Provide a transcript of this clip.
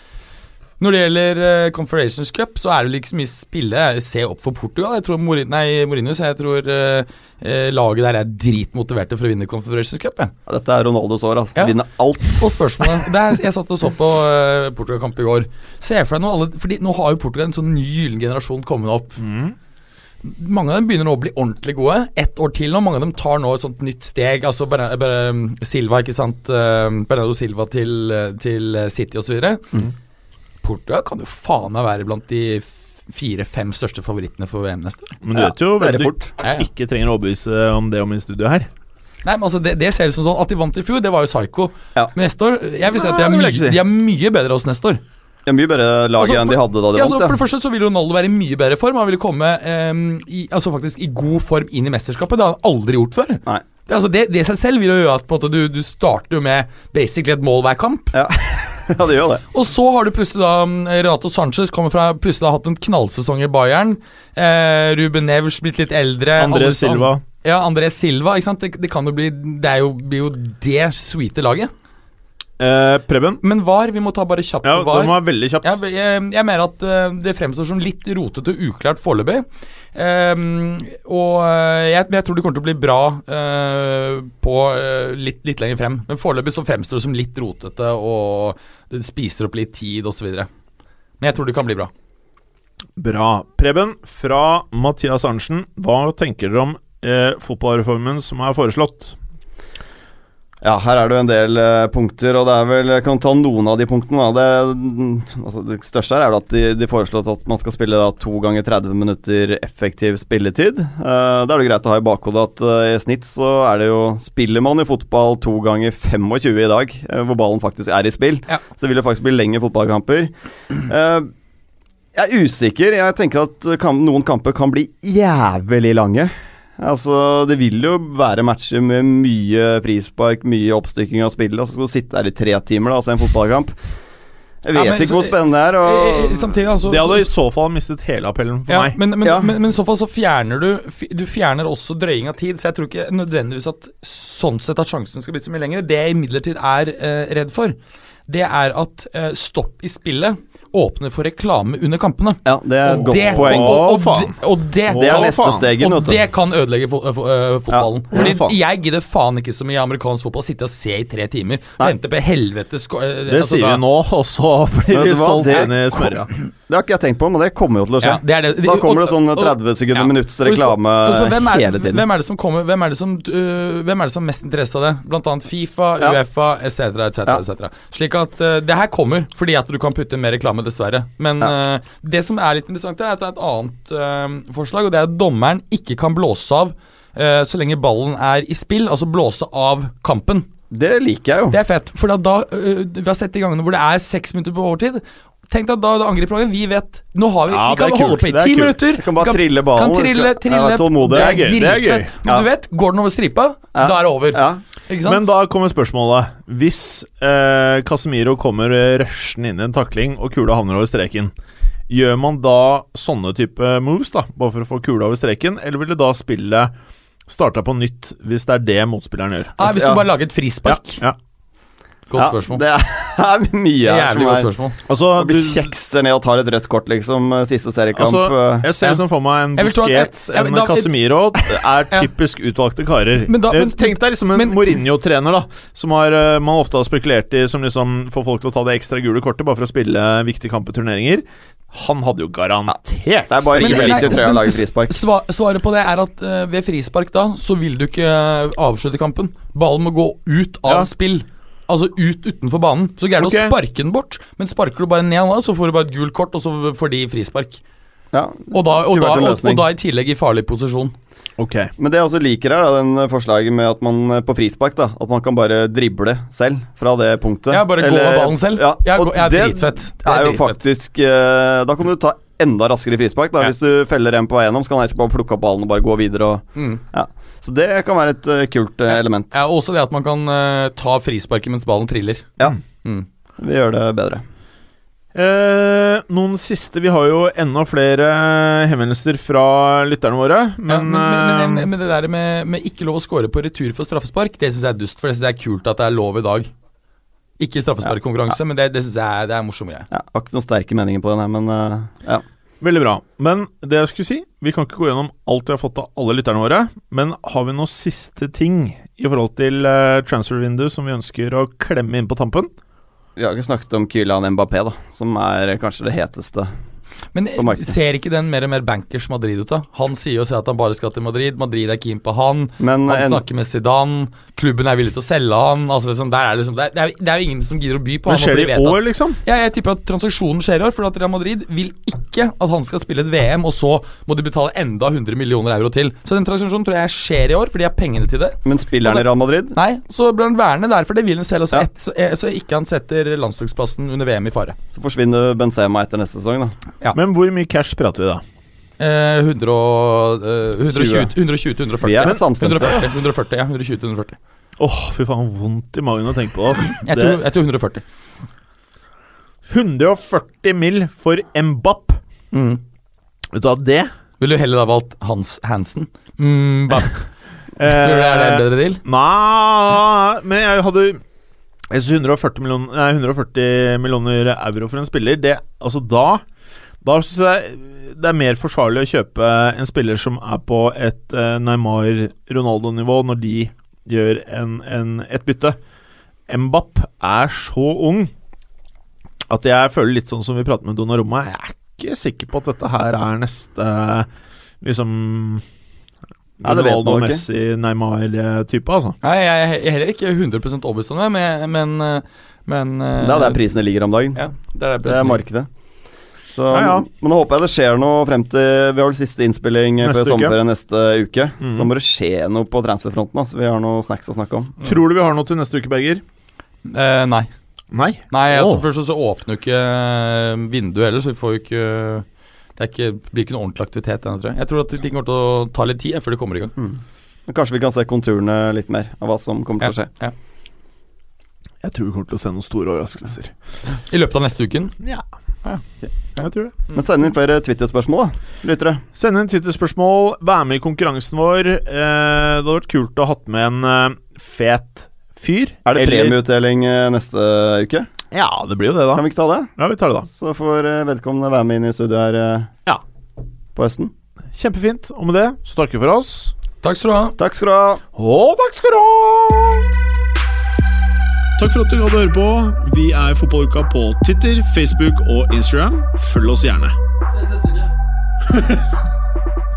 Når det gjelder uh, Confederations Cup, så er det ikke så mye spille. Se opp for Portugal. Jeg tror Mourinho, nei, Mourinho jeg tror eh, eh, laget der er dritmotiverte for å vinne Confederations Cup. jeg. Ja, Dette er Ronaldos år, altså. Ja. Vinne alt. Og spørsmålet det er, Jeg satt og så på uh, Portugal-kamp i går. Se for deg nå alle Fordi nå har jo Portugal en sånn ny gyllen generasjon kommet opp. Mange av dem begynner nå å bli ordentlig gode. Ett år til nå. Mange av dem tar nå et sånt nytt steg. Altså bare Silva, ikke sant. Uh, Bernardo Silva til, eh, til City osv. Mhm. Portugal kan jo faen meg være blant de fire-fem største favorittene for VM neste år. Men du vet jo er hvem du. Ja, ja. ikke trenger å overbevise om det om i studio her. Nei, men altså det, det ser ut som sånn At de vant i fjor, det var jo psycho. Ja. Men neste år Jeg vil si at de er, det mye, si. de er mye bedre hos neste år. Er mye bedre lag Altså, enn de hadde da de Ja, altså, vant. for det første så vil Ronaldo være i mye bedre form. Han ville komme um, i, altså faktisk i god form inn i mesterskapet. Det har han aldri gjort før. Nei. Det, altså, det, det seg selv vil jo gjøre at på en måte, du, du starter jo med basically et mål hver kamp. Ja. ja, det gjør det. Og så har du plutselig da mm, Renato Sanchez kommer fra plutselig har hatt en knallsesong i Bayern. Eh, Ruben Nevers blitt litt eldre. André Silva. Ja, André Silva. ikke sant? Det, det kan jo bli Det er jo, blir jo det sweete laget. Eh, Preben. Men VAR, vi må ta bare kjapt Ja, VAR. var veldig kjapt. Jeg, jeg, jeg mener at eh, det fremstår som litt rotete og uklart foreløpig. Um, og eh, jeg, jeg tror det kommer til å bli bra uh, på uh, litt, litt lenger frem. Men foreløpig så fremstår det som litt rotete, og det spiser opp litt tid osv. Men jeg tror det kan bli bra. Bra. Preben, fra Mathias Arntzen, hva tenker dere om fotballreformen som er foreslått? Ja, her er det jo en del uh, punkter, og det er vel Jeg kan ta noen av de punktene. Det, altså, det største her er at de, de foreslår at man skal spille da, to ganger 30 minutter effektiv spilletid. Uh, da er det greit å ha i bakhodet at uh, i snitt så er det jo Spiller man i fotball to ganger 25 i dag, hvor ballen faktisk er i spill, Ja. så vil det faktisk bli lengre fotballkamper. Jeg er usikker. Jeg tenker at kam noen kamper kan bli jævlig lange. Altså, Det vil jo være matcher med mye frispark, mye oppstykking av spillet. Altså, skal du sitte der i tre timer, da, se en fotballkamp. Jeg Ja, vet men ikke hvor spennende det er. Og Samtidig, altså Det hadde i så- fall mistet hele appellen for ja, meg. men, men, Ja. men, men i så fall så fjerner du Du fjerner også drøying av tid, så jeg tror ikke nødvendigvis at sånn sett at sjansen skal bli så mye lengre. Det jeg imidlertid er eh, redd for, det er at uh, stopp i spillet åpner for reklame under kampene. ja, det er et godt det, poeng. Og, og, og, og det, Det er neste faen. steget, og det kan ødelegge fo fo øh, fotballen. Ja, faen. Fordi Jeg gidder faen ikke så mye amerikansk fotball sitte og se i tre timer. Nei. Vente på helvetes sko- øh, Det altså, sier da- vi nå, og så blir vi solgt Det inn i smørja. Det har ikke jeg tenkt på, men det kommer jo til å skje. Ja, det er det. Da kommer det sånn 30 sekunder ja. minutts reklame hvem er, hele tiden. Hvem er det som kommer Hvem er det som, uh, hvem er det som mest interesse av det? Blant annet Fifa, Ja. Uefa etc. etc. Ja. etc. Slik at øh, det her kommer fordi at du kan putte inn mer reklame, dessverre. Men øh, det som er litt interessant, er at det er et annet uh, forslag, og det er at dommeren ikke kan blåse av så lenge ballen er i spill, altså blåse av kampen. Det liker jeg jo. Det er fett, for da, da Vi har sett de gangene hvor det er seks minutter på overtid. Tenk deg at da, da angriper laget. Vi vet Nå har vi Ja, Vi kan holde kult, på i ti minutter. Vi kan bare trille ballen. Kan trille, Ja, trille. tålmodig. Det er gøy, det er gøy. Men Ja. du vet, går den over stripa, Ja. da er det over. Ja. Ikke sant? Men da kommer spørsmålet. Hvis eh, Casemiro kommer eh, rushende inn i en takling, og kula havner over streken, gjør man da sånne type moves, da, bare for å få kula over streken, eller vil det da spillet starta på nytt, hvis det er det motspilleren gjør? Nei, hvis Ja. du bare lager et frispark. Ja. Godt Ja, spørsmål. Det er mye her som er spørsmål. Altså, Å blir du, kjekser ned og tar et rødt kort, liksom. eh, Siste seriekamp. altså, eh, jeg ser Ja. liksom for meg en Busquets, en da- Casemiro er Ja. typisk utvalgte karer. Men da- Eh, men- Tenk deg liksom en Mourinho-trener, da, som har, man ofte har spekulert i som liksom får folk til å ta det ekstra gule kortet bare for å spille viktige kamper turneringer. Han hadde jo garantert Det er bare ikke veldig riktig å lage frispark. Svaret på det er at ved frispark da, så vil du ikke avslutte kampen. Ballen må gå ut av Ja. spill. Altså ut utenfor banen. Så greier du okay. å sparke den bort, men sparker du bare ned nå, så får du bare et gult kort, og så får de frispark. Ja. Og da, og, da, og, og da i tillegg i farlig posisjon. Ok. Men det jeg også liker her, da, den forslaget med at man eh, på frispark da At man kan bare drible selv fra det punktet. Ja, bare gå av ballen selv. Ja, jeg, og jeg er det dritfett. Det er jo dritfett. faktisk uh, Da kan du ta enda raskere frispark. da Ja. Hvis du feller en på vei gjennom, så kan han ikke bare plukke opp ballen og bare gå videre. Og, Mm. Så det kan være et uh, kult uh, element. Ja, også det at man kan uh, ta frisparket mens ballen triller. Ja. Mm. Vi gjør det bedre. Eh, noen siste Vi har jo enda flere henvendelser fra lytterne våre, men, ja, men, men, men, men det der med, med ikke lov å score på retur for straffespark, det syns jeg er dust. For det syns jeg er kult at det er lov i dag. Ikke straffesparkkonkurranse, men det, det syns jeg er, det er morsom greie. Ja, Har ikke noen sterke meninger på den her, men uh, ja. Veldig bra. Men det jeg skulle si Vi kan ikke gå gjennom alt vi har fått av alle lytterne våre, men har vi noen siste ting i forhold til uh, transfer window som vi ønsker å klemme inn på tampen? Vi har ikke snakket om Kylian Mbappé, da, som er kanskje det heteste Men ser ikke den mer og mer bankers Madrid ut, da? Han sier jo at han bare skal til Madrid. Madrid er keen på han. Men Han en, snakker med Zidane. Klubben er villig til å selge han. Altså liksom, er liksom, det, er, det, er, jo ingen som gidder å by på Men han. skjer det de i år, liksom? Ja, jeg tipper at transaksjonen skjer i år, for at Real Madrid vil ikke at han skal spille et VM, og så må de betale enda 100 millioner euro til. Så den transaksjonen tror jeg skjer i år, for de har pengene til det. men spiller han i Real Madrid? Nei, så blir han værende der, for det vil han selv, Også Ja. et, så, eh, så ikke han setter landslagsplassen under VM i fare. Så forsvinner Benzema etter neste sesong, da. Ja. Men hvor mye cash prater vi da? Eh, 100 eh, 120 120 til 140. Vi er samstemte. 140, 140, ja. 120-140. Åh, fy faen, vondt i magen å tenke på. Altså. Jeg tror, jeg tror 140. 140 mill. for Mbapp. Mm. Vet du hva, det Ville du heller da valgt Hans Hansen? Mm, eh, Tror du det er det en bedre deal? Nei, men jeg hadde Jeg synes 140 millioner, nei, 140 millioner euro for en spiller, det Altså da Da syns jeg det er mer forsvarlig å kjøpe en spiller som er på et eh, Neymar-Ronaldo-nivå, når de gjør en, en, et bytte. Mbapp er så ung at jeg føler litt sånn som vi prater med Donnarumma. Jeg er ikke sikker på at dette her er neste liksom Nei, det Ronaldo. Messi, Neymar-type, altså. Nei, jeg er heller ikke 100 overbevist om det, men, men, eh, men eh, Det er der prisene ligger om dagen. Ja, det er, Det er markedet. Så, Ja, ja. Men nå håper jeg det skjer noe frem til Vi har siste innspilling Neste før sommerferien neste uke. Mm. Så må det skje noe på transferfronten. Altså. Vi har noe snacks å snakke om. Tror du vi har noe til neste uke, Berger? Eh, nei. Nei. Nei, altså oh. Først så åpner jo ikke eh, vinduet heller, så vi får jo ikke Det er ikke, blir ikke noe ordentlig aktivitet ennå, tror jeg. Jeg tror at ting kommer til å ta litt tid eh, før de kommer i gang. Mm. Men kanskje vi kan se konturene litt mer av hva som kommer til å skje. Ja. Jeg tror vi kommer til å se noen store overraskelser. I løpet av neste uken. Ja. Jeg tror det. Men send inn flere Twitter-spørsmål, lyttere. Send inn Twitter-spørsmål. Vær med i konkurransen vår. Eh, det hadde vært kult å ha hatt med en eh, fet fyr. Er det Eller- premieutdeling eh, neste uke? Ja, det blir jo det, da. Kan vi ikke ta det? Ja, vi tar det, da. Så får vedkommende være med inn i studio her Ja. på høsten. Kjempefint. Og med det så takker vi for oss. Takk skal du ha. Takk skal du ha. Og takk skal du ha! Takk for at du gadd å høre på. Vi er Fotballuka på Twitter, Facebook og Instagram. Følg oss gjerne.